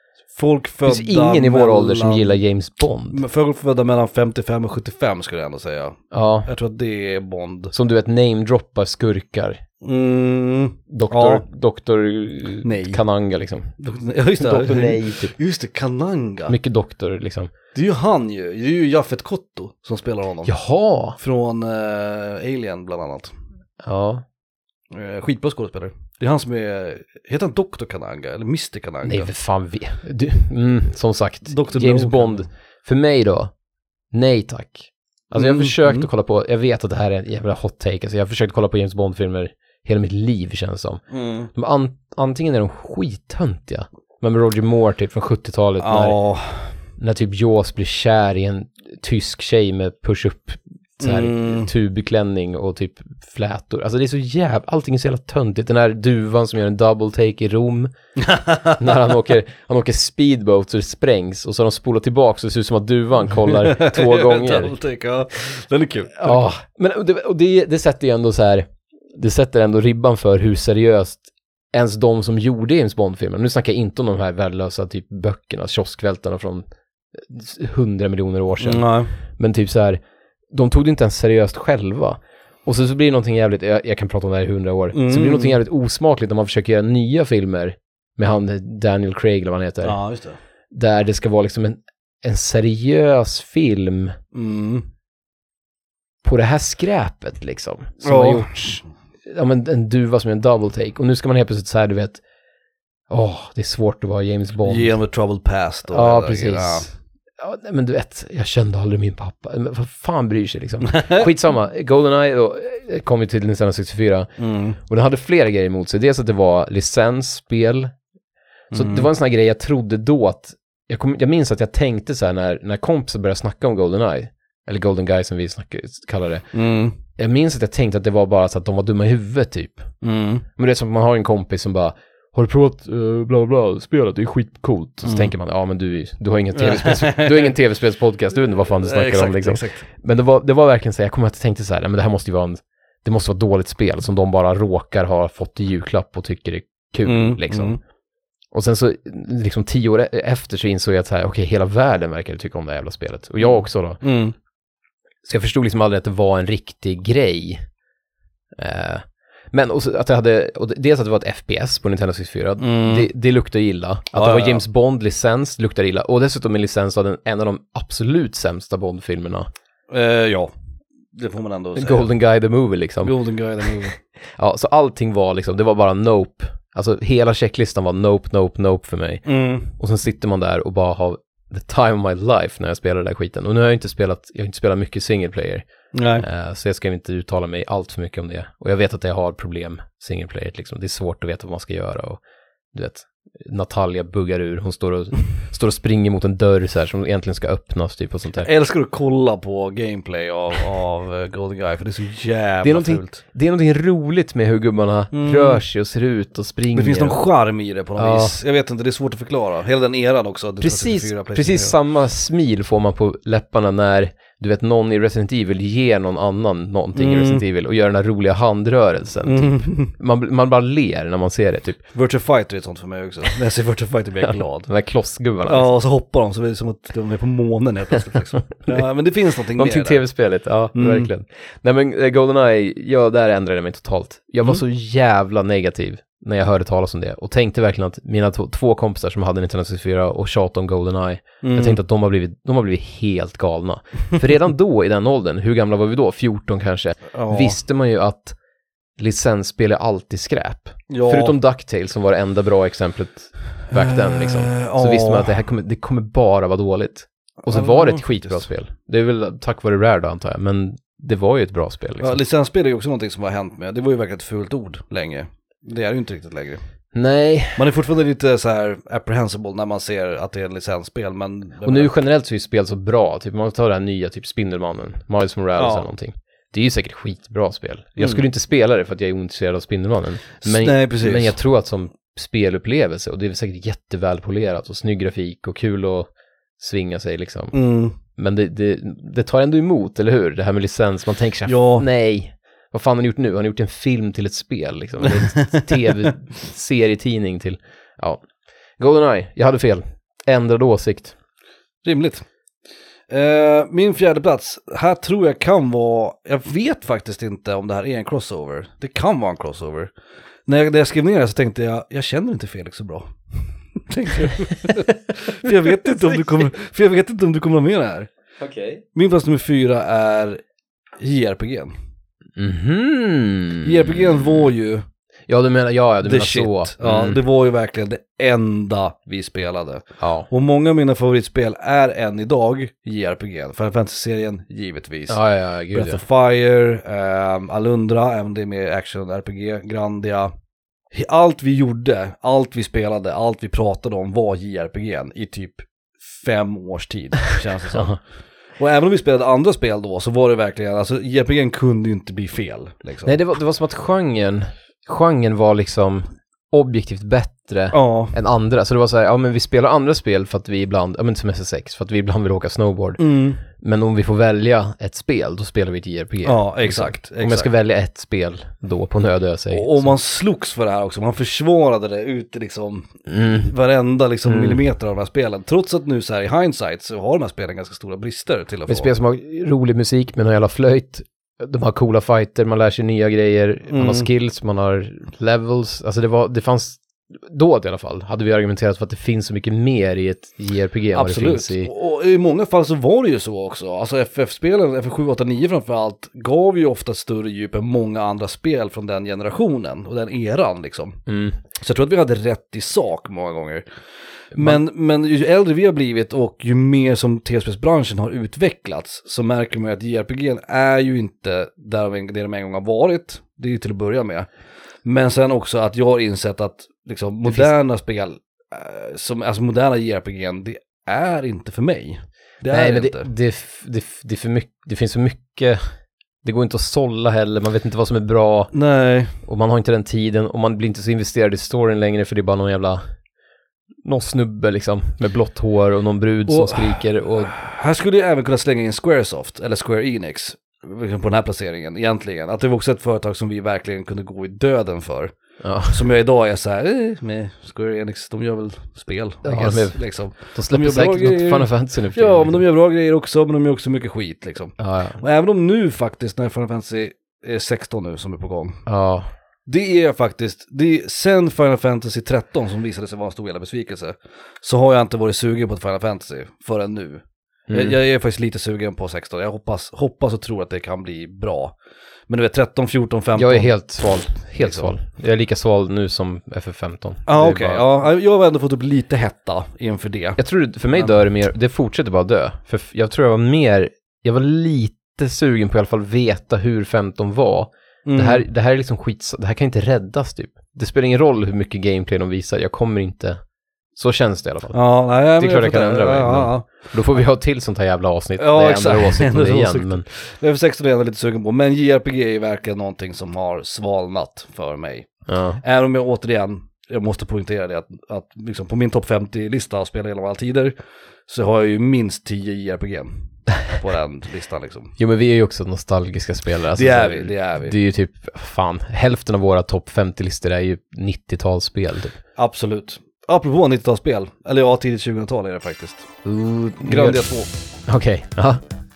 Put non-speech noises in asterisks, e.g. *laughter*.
Folk Det födda finns ingen i vår mellan- ålder som gillar James Bond. Men Folk födda mellan 55 och 75 skulle jag ändå säga. Ja. Jag tror att det är Bond. Som du vet, namedroppar skurkar. Mm. Doktor, Ja. doktor Nej. eh, Kananga liksom. Ja, just det. Doktor *laughs* Nej typ. Just det, Kananga. Mycket doktor liksom. Det är ju han ju, det är ju Jaffet Kotto som spelar honom. Jaha! Från eh, Alien bland annat. Ja. Uh, skitbra skådespelare. Det är han som är, heter han Dr. Kananga eller Mr. Kananga? Nej, för fan vi... Du, mm, som sagt, Dr. James No. Bond. För mig då? Nej tack. Alltså jag har Mm, försökt mm. att kolla på, jag vet att det här är en jävla hot take, alltså jag har försökt kolla på James Bond-filmer hela mitt liv känns som. Mm. De an, antingen är de skittöntiga, men med Roger Moore typ från 70-talet när, Ja, när typ Jaws blir kär i en tysk tjej med push-up så här, Mm. tubklänning och typ flätor. Alltså det är så jävla, allting är så jävla töntigt. Den här duvan som gör en double take i Rom, när han åker, han åker speedboat så det sprängs och så har de spolat tillbaka så det ser ut som att duvan *laughs* kollar två gånger. Double-take, ja. Den är kul. Ja, men och det, och det, det sätter ju ändå så här, det sätter ändå ribban för hur seriöst ens de som gjorde James Bond-filmen, nu snackar jag inte om de här värdelösa typ böckerna, kioskvältarna från hundra miljoner år sedan, Nej. men typ så här, de tog det inte ens seriöst själva. Och så, så blir det någonting jävligt, jag, jag kan prata om det här i hundra år, så blir det Mm. någonting jävligt osmakligt när man försöker göra nya filmer med han Daniel Craig eller vad han heter, Ja, just det. där det ska vara liksom en, en seriös film Mm. på det här skräpet liksom. Som Ja. har gjorts. Ja men en duva som är en double take. Och nu ska man helt plötsligt säga du vet, åh, det är svårt att vara James Bond. Ge dem ett troubled past. och ja, hela precis. grejen. Ja. Ja. nej, men du vet, jag kände aldrig min pappa. Men vad fan bryr sig *laughs* liksom? Skitsamma, Goldeneye då, eh, kom ju till 1964 Mm. och den hade flera grejer emot sig. Dels att det var licensspel, så Mm. det var en sån här grej jag trodde då att, jag, kom, jag minns att jag tänkte så här när, när kompisar började snacka om Goldeneye, eller Golden Guy som vi snackar, kallar det, Mm. jag minns att jag tänkte att det var bara så att de var dumma i huvudet typ. Mm. Men det är som att man har en kompis som bara har du provat eh, bla bla spelet? Det är skitcoolt. Och så Mm. tänker man, ja men du, du har *laughs* ingen tv-spels- du har ingen tv-spelspodcast, du vet inte vad fan du snackar exakt, om liksom. Exakt. Men det var, det var verkligen så här, jag kommer att jag tänkte så här, "Nej, men det här måste ju vara en, det måste vara ett dåligt spel som de bara råkar ha fått i julklapp och tycker är kul Mm, liksom. mm. Och sen så, liksom tio år e- efter så insåg jag att så här, okej, hela världen verkar tycka om det här jävla spelet. Och jag också då. Mm. Så jag förstod liksom aldrig att det var en riktig grej. Eh, men också att det hade, och dels att det var ett FPS på Nintendo 64, Mm. det, det luktar illa. Att Ja, det var ja, ja. James Bond-licens luktar illa. Och dessutom en licens av den, en av de absolut sämsta Bond-filmerna. Eh, ja, det får man ändå säga. Golden Guy the Movie liksom. Golden Guy, the movie. Ja, så allting var liksom, det var bara nope. Alltså hela checklistan var nope, nope, nope för mig. Mm. Och sen sitter man där och bara har the time of my life när jag spelar den där skiten. Och nu har jag inte spelat, jag har inte spelat mycket single player. Nej. Eh, Så jag ska inte uttala mig allt för mycket om det. Och jag vet att jag har problem, single player, liksom. Det är svårt att veta vad man ska göra och du vet, Natalia buggar ur, hon *laughs* står och, står och springer mot en dörr så här som egentligen ska öppnas typ och sånt där. Jag Eh, älskar att kolla på gameplay av, av eh, Golden Guy, för det är så jävla Det är någonting- fult. Det är någonting roligt med hur gubbarna Mm. rör sig och ser ut och springer. Det finns någon och- charm i det på något Ja. vis. Jag vet inte, det är svårt att förklara. Hela den eran också. det precis, 34, PlayStation precis 4. samma smil får man på läpparna när du vet någon i Resident Evil ger någon annan någonting i Mm. Resident Evil och gör den här roliga handrörelsen. Mm. Man, man bara ler när man ser det, typ. Virtua Fighter är ett sånt för mig också. *laughs* När jag ser Virtua Fighter blir jag glad. *laughs* De här klossgubbarna. Ja, och så hoppar de så blir det som att de är på månen helt plötsligt liksom. *laughs* Ja, men det finns någonting mer Någonting där. tv-spelet, ja Mm. verkligen. Nej men eh, Goldeneye, ja där ändrade jag mig totalt. Jag var Mm. så jävla negativ när jag hörde talas om det och tänkte verkligen att mina to- två kompisar som hade 1964 och tjatade om Goldeneye, Mm. jag tänkte att de har, blivit, de har blivit helt *laughs* galna. För redan då i den åldern, hur gamla var vi då? 14 kanske, ja. visste man ju att licensspel är alltid skräp. Ja. Förutom DuckTales som var det enda bra exemplet back then liksom. Eh, Så ja. visste man att det här kommer, det kommer bara vara dåligt. Och så Ja, var det ett faktiskt. skitbra spel. Det är väl tack vare Rare då antar jag, men det var ju ett bra spel liksom. Ja, licensspel är ju också någonting som har hänt med. Det var ju verkligen ett fult ord länge. Det är det ju inte riktigt längre. Nej, Man är fortfarande lite så här apprehensible när man ser att det är licensspel, men... och nu generellt så är ju spel så bra. Typ man tar det här nya, typ Spindelmannen, Miles Morales Ja. Mm. eller någonting. Det är ju säkert skitbra spel. Jag skulle inte spela det för att jag är ointresserad av Spindelmannen. Men, Nej, precis. men jag tror att som spelupplevelse, och det är väl säkert jättevälpolerat och snygg grafik och kul att svinga sig liksom. Mm. Men det, det, det tar ändå emot, eller hur? Det här med licens, man tänker så här, Ja. nej, vad fan har ni gjort nu? Har ni gjort en film till ett spel liksom? Eller *laughs* en tv-serietidning till, ja. Goldeneye, jag hade fel. Ändrad åsikt. Rimligt. Eh, min fjärde plats, här tror jag kan vara, jag vet faktiskt inte om det här är en crossover. Det kan vara en crossover. När jag, när jag skrev ner det så tänkte jag, jag känner inte Felix så bra. *laughs* Tänkte jag. för, jag vet inte om du kommer, för jag vet inte om du kommer ha med det här. Okej. Min plats nummer fyra är JRPG. Mhm. JRPG var ju Ja, du menar, ja, ja, du the menar shit. så. Ja, Mm. det var ju verkligen det enda vi spelade. ja. Och många av mina favoritspel är än idag JRPG. Final Fantasy-serien, givetvis. ja, ja, ja, gud Breath ja. of Fire, ehm, Alundra, även det med action-RPG, Grandia. Allt vi gjorde, allt vi spelade, allt vi pratade om var JRPG i typ fem års tid, känns det *laughs* som. Ja. Och även om vi spelade andra spel då så var det verkligen, alltså JPG'n kunde ju inte bli fel. Liksom. Nej, det var, det var som att genren, genren var liksom objektivt bättre Ja. än andra. Så det var så här, ja men vi spelar andra spel för att vi ibland, ja men som SS6, för att vi ibland vill åka snowboard. Mm. Men om vi får välja ett spel, då spelar vi ett JRPG. Ja, exakt. Om jag exakt. ska välja ett spel då på en öde ö säger Och och man slogs för det här också, man försvarade det ut i liksom mm. varenda liksom millimeter av de här spelen. Trots att nu så här i hindsight så har de här spelen ganska stora brister till och Ett från. spel som har rolig musik men har jävla flöjt. De har coola fighter, man lär sig nya grejer, man Mm. har skills, man har levels. Alltså det, var, det fanns, då i alla fall, hade vi argumenterat för att det finns så mycket mer i ett JRPG än vad det Absolut, finns i... och och i många fall så var det ju så också. Alltså FF-spelen, FF7, 8, 9 framförallt, gav ju ofta större djup än många andra spel från den generationen och den eran liksom. Mm. Så jag tror att vi hade rätt i sak många gånger. Men, men ju äldre vi har blivit och ju mer som tv-spelsbranschen har utvecklats så märker man ju att JRPG är ju inte där de- det de en gång har varit. Det är ju till att börja med. Men sen också att jag har insett att liksom, moderna spel, eh, som, alltså moderna JRPG, det är inte för mig. Det Nej, är men det det, inte. det, det, det, är för mycket, det finns så mycket, det går inte att sålla heller, man vet inte vad som är bra Nej, och man har inte den tiden och man blir inte så investerad i storyn längre för det är bara någon jävla, någon snubbe liksom med blått hår och någon brud som Och- skriker och Här skulle jag även kunna slänga in Squaresoft, eller Square Enix, liksom på den här placeringen egentligen. Att det var också ett företag som vi verkligen kunde gå i döden för. ja, Som jag idag är så här, eh, med Square Enix, de gör väl spel, Ja, I guess, de är- liksom. de släpper gör bra säkert något grejer. Final Fantasy nu för Ja, tiden, men de gör bra grejer också, men de gör också mycket skit liksom. Ja, ja. Och även om nu faktiskt, när Final Fantasy är 16 nu som är på gång, ja. det är faktiskt, det är, sen Final Fantasy 13 som visade sig vara en stor jävla besvikelse, så har jag inte varit sugen på ett Final Fantasy förrän nu. Mm. Jag, jag är faktiskt lite sugen på 16, jag hoppas, hoppas och tror att det kan bli bra. Men du vet 13, 14, 15. Jag är helt sval. Helt Liksom. sval. Jag är lika sval nu som FF15. Det Ja är Ah, okej, bara- ja, jag har ändå fått upp lite hetta inför det. Jag tror det, för mig Men- dör det mer, det fortsätter bara dö. För f- jag tror jag var mer, jag var lite sugen på i alla fall veta hur 15 var. Mm. Det, här, det här är liksom skits, det här kan inte räddas typ. Det spelar ingen roll hur mycket gameplay de visar, jag kommer inte... Så känns det i alla fall. Ja, nej, det är klart jag kan ändra mig, Ja, ja, Då får vi ha till sånt här jävla avsnitt Ja, där jag exakt. ändrar *laughs* åsikt om det Ändrar igen. åsikt. Men, ja. FF16 är jag lite sugen på, men JRPG är verkligen någonting som har svalnat för mig. ja. Även om jag återigen, jag måste poängtera det, att, att liksom på min topp 50-lista av spel genom alla tider så har jag ju minst 10 JRPG *laughs* på den listan liksom. Jo men vi är ju också nostalgiska spelare. alltså, Det så är här, vi, det är Det vi. är ju typ, fan, hälften av våra topp 50-listor är ju 90-talsspel. Typ. Absolut. Apropå 90-talsspel, eller ja, tidigt 2000-tal är det faktiskt. Grandia 2. Okej, ja.